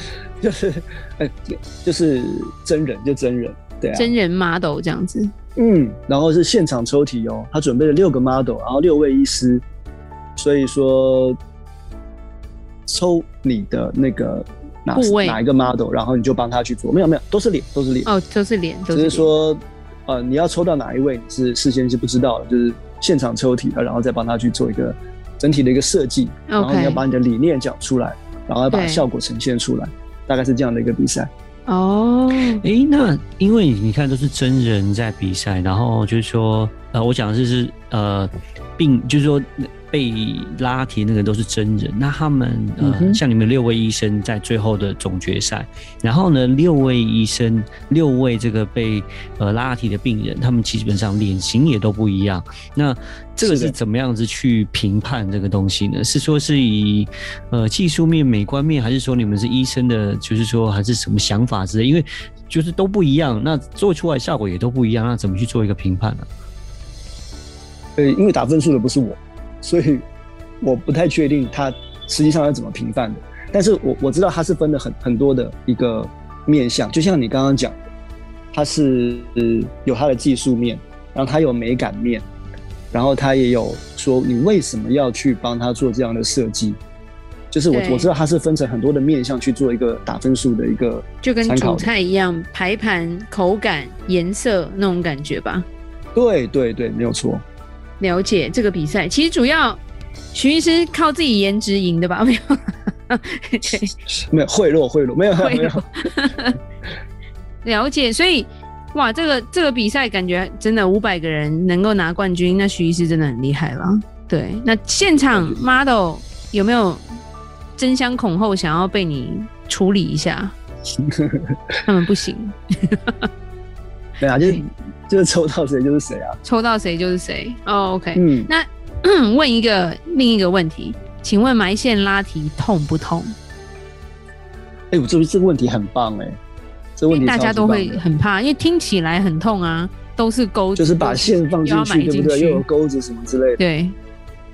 就是呃就是真人就真人，对啊，真人 model 这样子，嗯，然后是现场抽题哦，他准备了六个 model，然后六位医师，所以说抽你的那个哪部位哪一个 model，然后你就帮他去做，没有没有，都是脸，都是脸，哦，都是脸，都只是脸说呃你要抽到哪一位你是事先是不知道的，就是现场抽题的，然后再帮他去做一个整体的一个设计，然后你要 OK 把你的理念讲出来，然后要把对效果呈现出来，大概是这样的一个比赛。哦，诶，那因为你看都是真人在比赛，然后就是说，呃，我讲的就是呃，病就是说被拉提那个都是真人，那他们呃嗯，哼像你们六位医生在最后的总决赛，然后呢，六位医生，六位这个被呃拉提的病人，他们基本上脸型也都不一样，那这个是的是怎么样子去评判这个东西呢？是说是以呃技术面、美观面，还是说你们是医生的，就是说还是什么想法之类？因为就是都不一样，那做出来效果也都不一样，那怎么去做一个评判呢、对，因为打分数的不是我，所以我不太确定他实际上要怎么评判的。但是我我知道他是分了很很多的一个面向，就像你刚刚讲的，他是呃有他的技术面，然后他有美感面，然后他也有说你为什么要去帮他做这样的设计。就是我对我知道他是分成很多的面向去做一个打分数的一个就跟参考煮的菜一样，排盘、口感、颜色那种感觉吧。对对对，没有错。了解这个比赛，其实主要徐医师靠自己颜值赢的吧？没 有，对，没有贿赂贿赂没有贿没有赂了解。所以哇，这个这个比赛感觉真的五百个人能够拿冠军，那徐医师真的很厉害了。对，那现场 model 有没有争相恐后想要被你处理一下？ 他们不行，对啊，就是就是抽到谁就是谁啊。抽到谁就是谁。哦、o k 嗯，那 问一个另一个问题，请问埋线拉提痛不痛？哎、我这这个问题很棒哎、这个因为问题大家超级都棒会的很怕，因为听起来很痛啊，都是钩子，就是把线放进又要买去，对不对？进又去有钩子什么之类的。对，